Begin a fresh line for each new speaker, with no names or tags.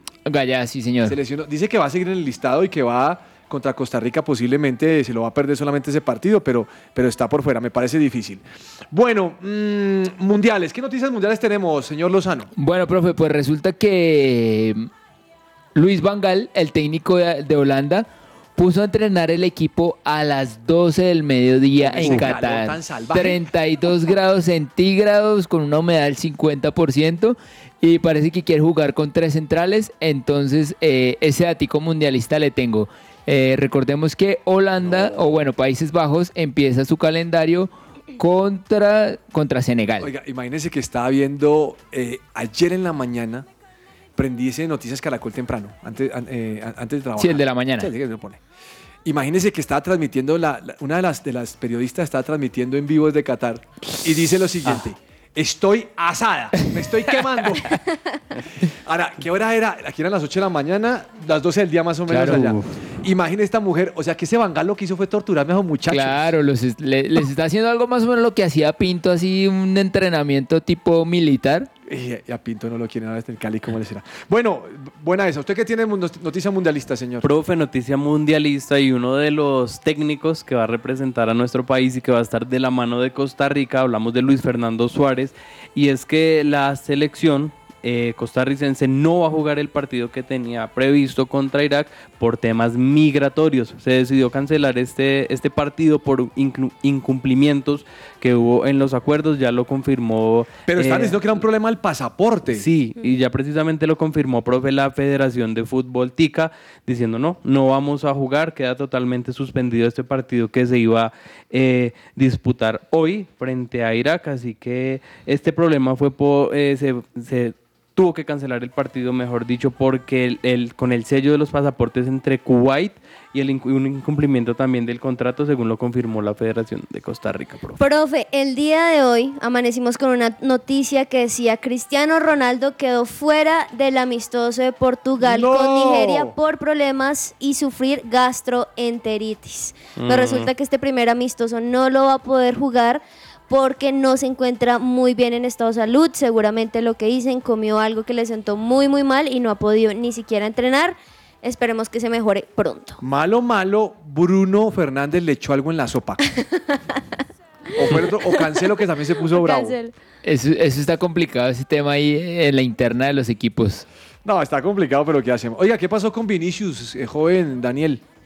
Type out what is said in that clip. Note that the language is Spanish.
Gaya, sí señor.
Se lesionó. Dice que va a seguir en el listado y que va contra Costa Rica posiblemente, se lo va a perder solamente ese partido, pero, pero está por fuera, me parece difícil. Bueno, mm, mundiales, ¿qué noticias mundiales tenemos, señor Lozano?
Bueno, profe, pues resulta que Luis Vangal, el técnico de, de Holanda, puso a entrenar el equipo a las 12 del mediodía
Con ese
en
calor
Qatar.
tan salvaje.
32 grados centígrados con una humedad del 50% y parece que quiere jugar con tres centrales, entonces eh, ese ático mundialista le tengo. Eh, recordemos que Holanda, o bueno, Países Bajos, empieza su calendario contra, contra Senegal.
Oiga, imagínense que estaba viendo eh, ayer en la mañana, prendí ese Noticias Caracol temprano, antes, an- eh, an- antes de trabajar.
Sí, el de la mañana.
Sí, el que lo pone. Imagínense que estaba transmitiendo, la, la- una de las, de las periodistas estaba transmitiendo en vivo desde Qatar y dice lo siguiente.
Ah.
Estoy asada, me estoy quemando. Ahora, ¿qué hora era? Aquí eran las 8 de la mañana, las 12 del día más o menos
Claro.
allá. Imagínese esta mujer, o sea, que ese vangal lo que hizo fue torturarme a esos muchachos.
Claro, los es- le- les está haciendo algo más o menos lo que hacía Pinto, así un entrenamiento tipo militar.
Y y a Pinto no lo quieren ahora está en Cali, ¿cómo le será? Bueno, b- buena esa. ¿Usted qué tiene mun- noticia mundialista, señor?
Profe, noticia mundialista y uno de los técnicos que va a representar a nuestro país y que va a estar de la mano de Costa Rica, hablamos de Luis Fernando Suárez, y es que la selección eh, costarricense no va a jugar el partido que tenía previsto contra Irak por temas migratorios. Se decidió cancelar este, este partido por inclu- incumplimientos que hubo en los acuerdos, ya lo confirmó.
Pero están
eh,
diciendo que era un problema el pasaporte.
Sí, y ya precisamente lo confirmó, profe, la Federación de Fútbol TICA, diciendo no, no vamos a jugar, queda totalmente suspendido este partido que se iba a disputar hoy frente a Irak. Así que este problema fue po- eh, se, se tuvo que cancelar el partido, mejor dicho, porque el, el- con el sello de los pasaportes entre Kuwait y el incu- un incumplimiento también del contrato, según lo confirmó la Federación de Costa Rica. profe.
Profe, el día de hoy amanecimos con una noticia que decía Cristiano Ronaldo quedó fuera del amistoso de Portugal
¡No!
con Nigeria por problemas y sufrir gastroenteritis. Pero resulta que este primer amistoso no lo va a poder jugar porque no se encuentra muy bien en estado de salud. Seguramente lo que dicen, comió algo que le sentó muy muy mal y no ha podido ni siquiera entrenar. Esperemos que se mejore pronto.
Malo, malo, Bruno Fernández le echó algo en la sopa. o, fue el otro- o Cancelo, que también se puso bravo.
Cancel.
Eso, eso está complicado, ese tema ahí en la interna de los equipos.
No, está complicado, pero ¿qué hacemos? Oiga, ¿qué pasó con Vinicius, eh, joven Daniel?